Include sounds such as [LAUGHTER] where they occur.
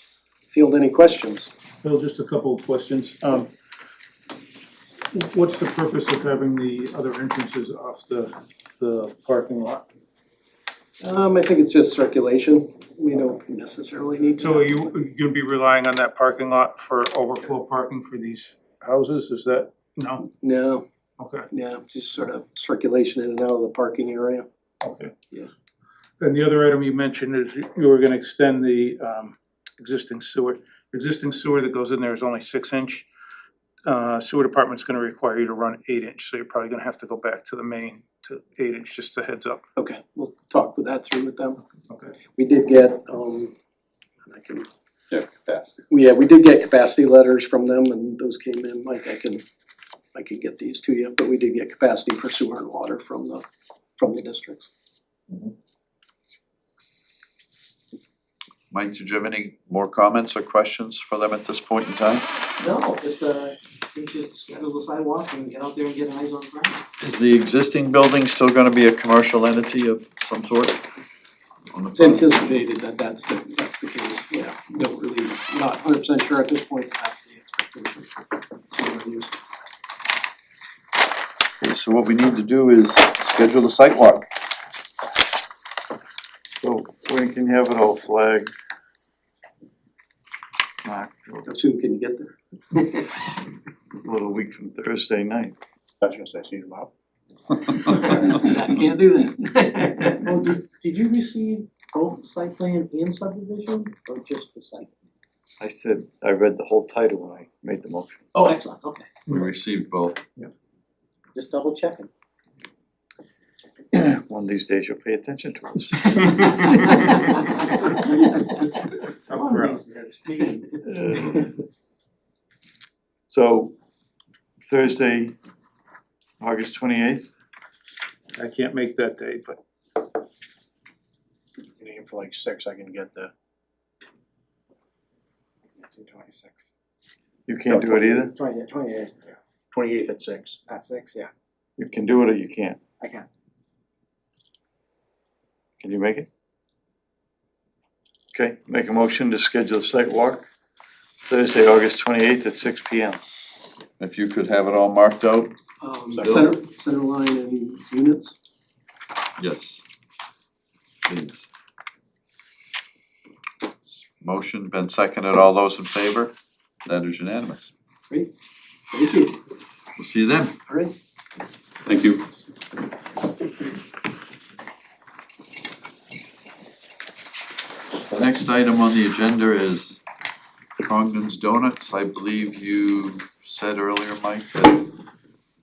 field any questions. Bill, just a couple of questions. Um, what's the purpose of having the other entrances off the, the parking lot? Um, I think it's just circulation, we don't necessarily need to. So are you, you will be relying on that parking lot for overflow parking for these houses, is that, no? No, Okay, yeah, just sort of circulation in and out of the parking area. okay. Yeah. And the other item you mentioned is you- you were gonna extend the, um, existing sewer. Existing sewer that goes in there is only six inch. Uh, sewer department's gonna require you to run eight inch, so you're probably gonna have to go back to the main to eight inch, just a heads up. Okay, we'll talk with that through with them. Okay. [LAUGHS] We did get, um, I can, Yeah, capacity. yeah, we did get capacity letters from them and those came in, Mike, I can, I can get these to you, but we did get capacity for sewer and water from the, from the districts. Mike, did you have any more comments or questions for them at this point in time? No, just uh, we should schedule the sidewalk and get out there and get eyes on the ground. Is the existing building still gonna be a commercial entity of some sort? On the It's front? anticipated that that's the, that's the case, yeah, don't really, not hundred percent sure at this point, but that's the expectation. Sewer use. Okay, So what we need to do is schedule a site walk. So when can you have it all flagged? Mark, a How soon can you get there? little week from Thursday night. Can't do that. Well, [LAUGHS] did did you receive both site plan and subdivision or just the site? I said, I read the whole title when I made the motion. Oh, excellent, okay, We received both. just double [LAUGHS] checking. One of these days you'll pay attention to us. So Thursday, August twenty eighth, I can't make that day, but can aim for like six, I can get the. Two twenty-six. you can't do it either? Twenty, yeah, twenty-eight. Twenty-eighth at six. At six, yeah. You can do it or you can't? I can. Can you make it? Okay, make a motion to schedule a site walk Thursday, August twenty eighth at six P M. If you could have it all marked out? Um, Second. center, center line and units, Yes. Please. Motion been seconded, all those in favor? That is unanimous. thank you, We'll see you then. all right. Thank you. The next item on the agenda is Congdon's Donuts. I believe you said earlier, Mike, that